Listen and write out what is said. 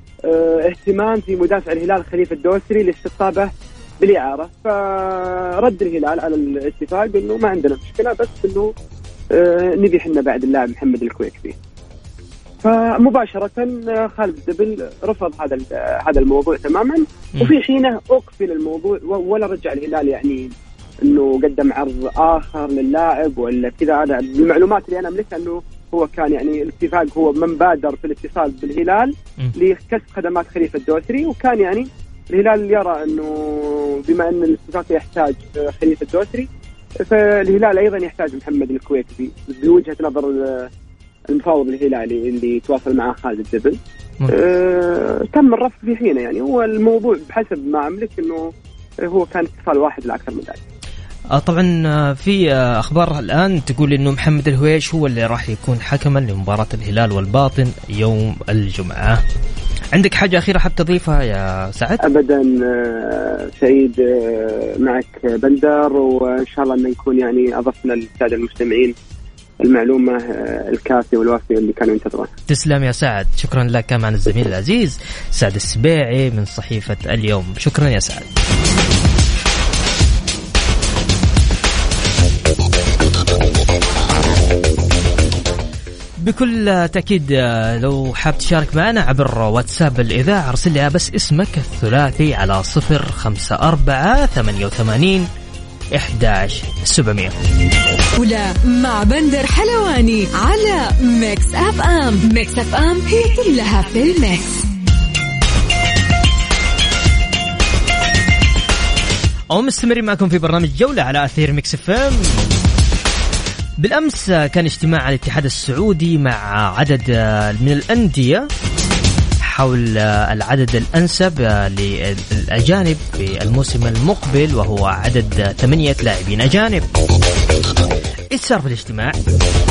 آه اهتمام في مدافع الهلال خليفة الدوسري لاستقطابه بالإعارة. فرد الهلال على الاتفاق إنه ما عندنا مشكلة بس إنه آه نبي إحنا بعد اللاعب محمد الكويكبي فمباشرة آه، خالد دبل رفض هذا هذا الموضوع تماما. وفي حينه أقفل الموضوع ولا رجع الهلال يعني إنه قدم عرض آخر للاعب ولا كذا. هذا بالمعلومات اللي أنا أملكها إنه هو كان يعني الاتفاق هو من بادر في الاتصال بالهلال لكسب خدمات خليفة الدوسري. وكان يعني الهلال يرى إنه بما إن الاتفاق يحتاج خليفة الدوسري فالهلال أيضا يحتاج محمد الكويتي بوجهة نظر المفاوض الهلالي اللي تواصل معه خالد الدبل آه تم الرفض في حينه يعني. هو الموضوع بحسب ما أملك إنه هو كان اتصال واحد لا أكثر من ذلك. آه طبعا آه، في آه، أخبار الآن تقول إنه محمد الهويش هو اللي راح يكون حكما لمباراة الهلال والباطن يوم الجمعة. عندك حاجة أخيرة حاب تضيفها يا سعد؟ ابدا سعيد معك بندر وإن شاء الله إنه يكون يعني أضفنا للسادة المستمعين المعلومة الكافية والوافية اللي كانوا ينتظرونها. تسلم يا سعد. شكرا لك كمان الزميل العزيز سعد السبيعي من صحيفة اليوم. شكرا يا سعد. بكل تأكيد لو حاب تشارك معنا عبر واتساب الإذاعة أرسل لي بس اسمك الثلاثي على صفر خمسة أربعة ثمانية وثمانين 11700 ولا مع بندر حلواني على ميكس اف ام ميكس اف ام هي كلها في الميكس. ومستمرين معكم في برنامج جولة على أثير ميكس اف ام بالأمس كان اجتماع الاتحاد السعودي مع عدد من الأندية. حول العدد الأنسب للأجانب في الموسم المقبل وهو عدد ثمانية لاعبين أجانب إيش صار في الاجتماع؟